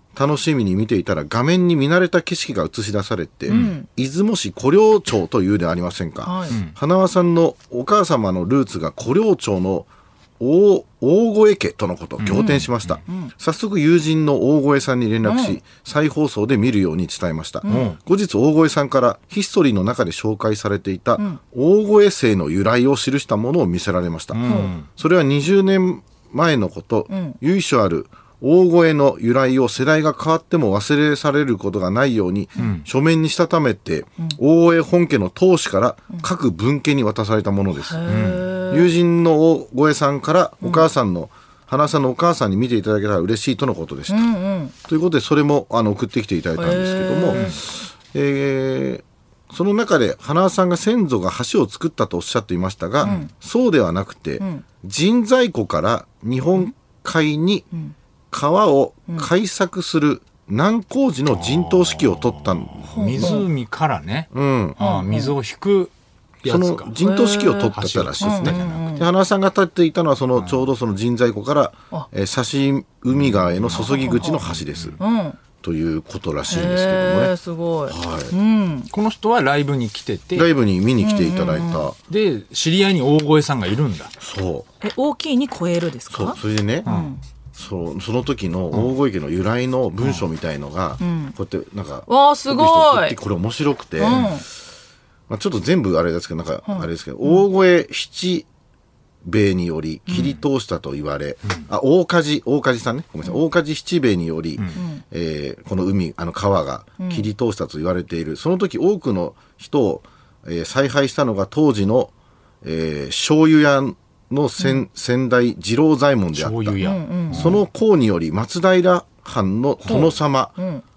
楽しみに見ていたら画面に見慣れた景色が映し出されて、出雲市古領町というではありませんか、はい花輪さんのお母様のルーツが古領町の大大越家とのこと仰天しました、早速友人の大越さんに連絡し、再放送で見るように伝えました、後日大越さんからヒストリーの中で紹介されていた大越姓の由来を記したものを見せられました、それは20年前のこと、由緒ある大越の由来を世代が変わっても忘れされることがないように、書面にしたためて、大江本家の当主から各文家に渡されたものです、友人の大越さんからお母さんの、花さんのお母さんに見ていただけたら嬉しいとのことでした、ということでそれもあの送ってきていただいたんですけども、えーその中で花輪さんが先祖が橋を作ったとおっしゃっていましたが、そうではなくて、人材湖から日本海に川を開削する南高寺の陣頭指揮を取ったん湖からねうん、あー水を引くやそつのか陣頭指揮を取ってたらしいです橋を作ったね。んじゃなくで花輪さんが立っていたのはそのちょうどその人材湖から、あえー、刺海川への注ぎ口の橋です、うんということらしいんですけどもへねー、すごいはいうんこの人はライブに来ててライブに見に来ていただいた、で知り合いに大声さんがいるんだそうえ大きいに超えるですそうかそれでね、そうその時の大越家の由来の文章みたいのが、こうやってなんかわあすごい送ってきてこれ面白くて、うんまあ、ちょっと全部あれですけどなんかあれですけど、大越七兵衛により切り通したと言われ、あ大梶大梶さんねごめんなさい大梶七兵衛により、えーこの海あの川が切り通したと言われている、その時多くの人を、えー采配したのが当時の、えー醤油屋の先,、先代次郎左衛門であった醤油屋、その功により松平藩の殿様